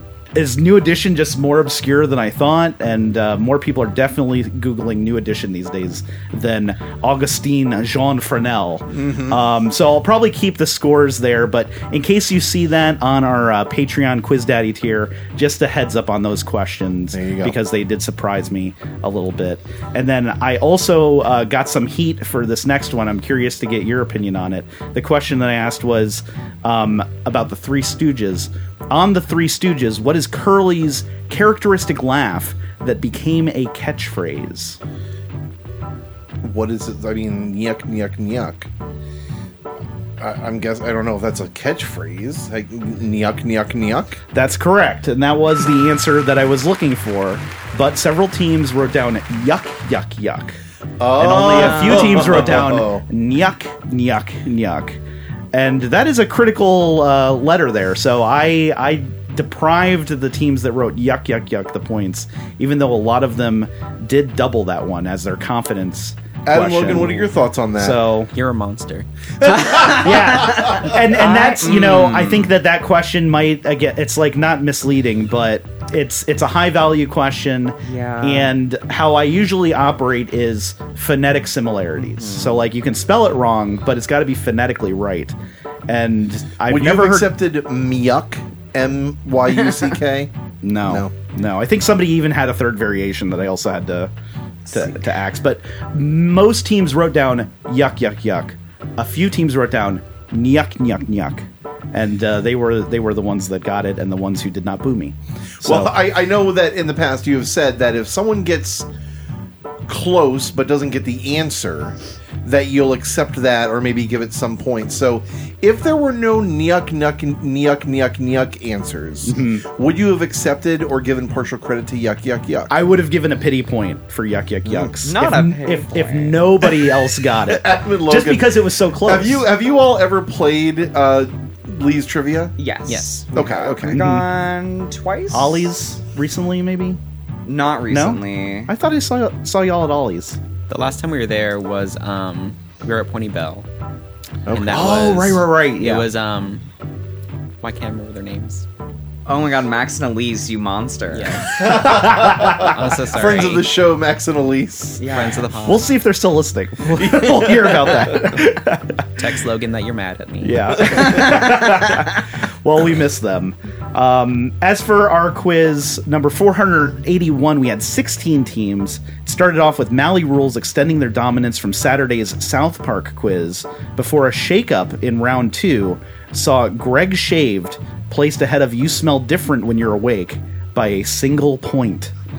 is New Edition just more obscure than I thought, and uh, more people are definitely googling New Edition these days than Augustine Jean Fresnel. Mm-hmm. Um, so I'll probably keep the scores there, but in case you see that on our uh, Patreon Quiz Daddy tier, just a heads up on those questions There you go. because they did surprise me a little bit. And then I also uh, got some heat for this next one. I'm curious to get your opinion on it. The question that I asked was um, about the Three Stooges. On the Three Stooges, what is Curly's characteristic laugh that became a catchphrase? what is it? I mean, yuck, yuck, yuck. I, I'm guess I don't know if that's a catchphrase. Like yuck, yuck, yuck. That's correct, and that was the answer that I was looking for. But several teams wrote down yuck, yuck, yuck. And only a Oh. few teams wrote down nyuk, nyuk, nyuk. And that is a critical uh, letter there. So I, I deprived the teams that wrote yuck yuck yuck the points, even though a lot of them did double that one as their confidence. Adam question. Logan, what are your thoughts on that? So You're a monster. yeah, and and that's you know I think that that question might again it's like not misleading, but it's it's a high value question. Yeah. And how I usually operate is phonetic similarities. So like you can spell it wrong, but it's got to be phonetically right. And I've would you have never heard accepted Myuck, M Y U C K? no, No. no, I think somebody even had a third variation that I also had to to, to axe. But most teams wrote down yuck yuck yuck. A few teams wrote down nyuck nyuck nyuck, and uh, they were they were the ones that got it and the ones who did not boo me. So, Well, I, I know that in the past you have said that if someone gets close but doesn't get the answer, that you'll accept that or maybe give it some points. So, if there were no nyuk nyuk nyuk nyuk nyuk answers, would you have accepted or given partial credit to yuck yuck yuck? Mm-hmm. I would have given a pity point for yuck yuck yucks. Not if, a pity if, if point. nobody else got it, Adam and just Logan. because it was so close. have you have you all ever played uh, Lee's trivia? Yes. Yes. Okay, We've okay. gone twice. Mm-hmm. Ollie's recently? Maybe Not recently. I thought I saw saw y'all at Ollie's. The last time we were there was um we were at Pony Bell. Okay. And that Oh, was, right, right, right, yeah. It was um why can't I remember their names? Oh my god, Max and Elise, you monster. Yes. I'm so sorry. Friends of the show, Max and Elise. Yeah. Friends of the pod. We'll see if they're still listening. we'll hear about that. Text Logan that you're mad at me. Yeah. well, we miss them. Um, as for our quiz number 481, we had 16 teams. It started off with Mally Rules extending their dominance from Saturday's South Park quiz before a shakeup in round two saw Greg Shaved placed ahead of You Smell Different When You're Awake by a single point.